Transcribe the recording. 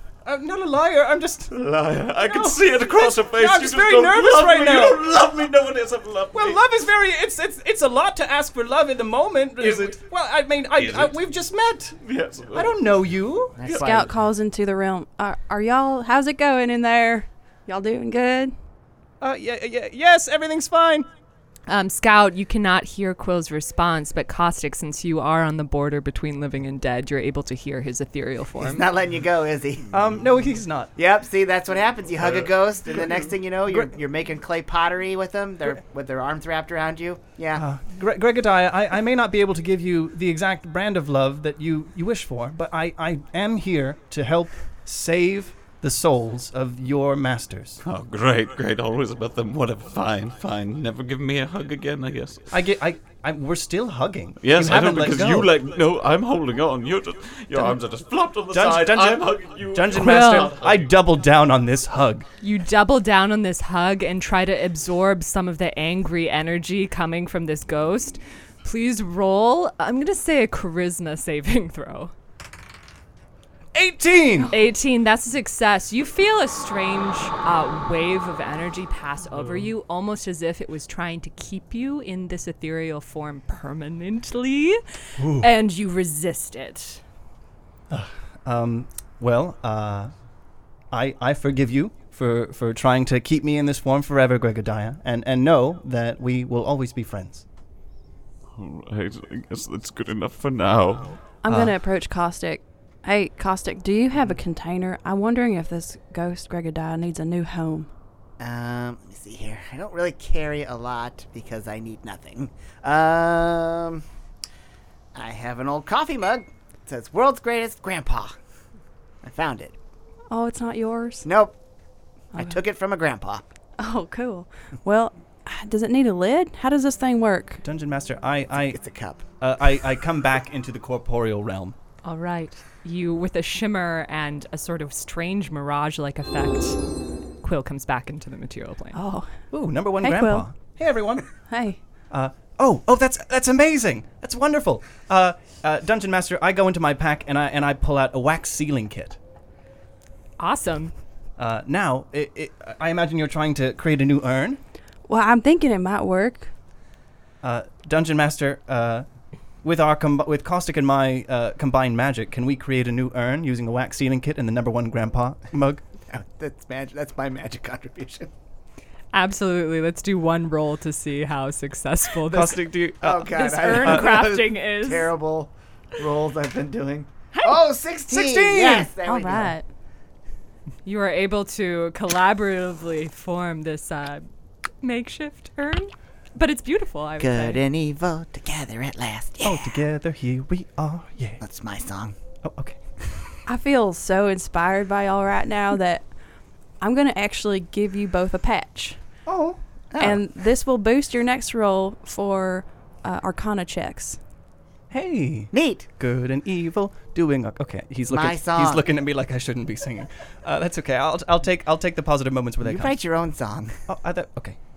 I'm not a liar. I'm just liar! I can No. see it across her face. no, I'm you just just very don't nervous love right me. now. You don't love me. No one else ever loved me. is very. It's it's it's a lot to ask for love in the moment. Is it? Well, I mean, I, Is I- it? we've just met. Yes. know you. That's why- Scout calls into the realm. Are, are y'all? How's it going in there? Y'all doing good? Uh, yeah, yeah, yes, everything's fine. Um, Scout, you cannot hear Quill's response, but Caustic, since you are on the border between living and dead, you're able to hear his ethereal He's form. not letting you go, is he? Um, uh, no, he's not. Yep. See, that's what happens. You hug a ghost, and the next thing you know, you're you're making clay pottery with them. They're with their arms wrapped around you. Yeah. Uh, Gre- Gregadiah, I, I may not be able to give you the exact brand of love that you, you wish for, but I, I am here to help save the souls of your masters. Oh, great, great. Always about them. What a fine, fine. Never give me a hug again, I guess. I get, I, I we're still hugging. Yes, You I don't haven't let because go. you like no. I'm holding on. You're just your arms are just flopped on the Dungeon- side. dungeon- I'm hugging you. Dungeon Quill. Master, I double down on this hug. You double down on this hug and try to absorb some of the angry energy coming from this ghost. Please roll, I'm going to say a charisma saving throw. 18! 18, that's a success. You feel a strange uh, wave of energy pass over you, almost as if it was trying to keep you in this ethereal form permanently, and you resist it. Um, well, uh, I, I forgive you for, for trying to keep me in this form forever, Gregodiah, and, and know that we will always be friends. All right, I guess that's good enough for now. I'm Uh. gonna approach Caustic. Hey, Caustic, do you have a container? I'm wondering if this ghost Gregodiah needs a new home. Um, let me see here. I don't really carry a lot because I need nothing. Um, I have an old coffee mug. It says "World's Greatest Grandpa." I found it. Oh, it's not yours. Nope, I took it from a grandpa. Oh, cool. Well, does it need a lid? How does this thing work? Dungeon Master, I, I, It's a cup. uh, I, I come back into the corporeal realm. All right. You, with a shimmer and a sort of strange mirage like effect, Quill comes back into the material plane. Oh, Ooh, number one Hey, grandpa. Quill. Hey, everyone. hey. Uh, oh, oh, that's that's amazing. That's wonderful. Uh, uh, Dungeon Master, I go into my pack and I and I pull out a wax sealing kit. Awesome. Uh, now, it, it, I imagine you're trying to create a new urn. Well, I'm thinking it might work. Uh, Dungeon Master, uh, with our com- with Caustic and my uh, combined magic, can we create a new urn using a wax sealing kit and the number one grandpa mug? Oh, That's magic. That's my magic contribution. Absolutely. Let's do one roll to see how successful this, Caustic, do you, Oh uh, god, this I- urn uh, crafting is. terrible rolls I've been doing. Oh, 16! 16! Yes, there All we go. right. You are able to collaboratively form this uh, makeshift urn, but it's beautiful. I would Good say. and evil together at last. Yeah. All oh, together, here we are. Yeah. That's my song. Oh, okay. I feel so inspired by y'all right now that I'm gonna actually give you both a patch, Oh. Ah, and this will boost your next roll for uh, Arcana checks. Hey. neat. Good and evil doing. a- Okay, he's looking. My He's song. looking at me like I shouldn't be singing. Uh, that's okay. I'll, I'll take I'll take the positive moments where they You come. write your own song. Oh, I thought- okay.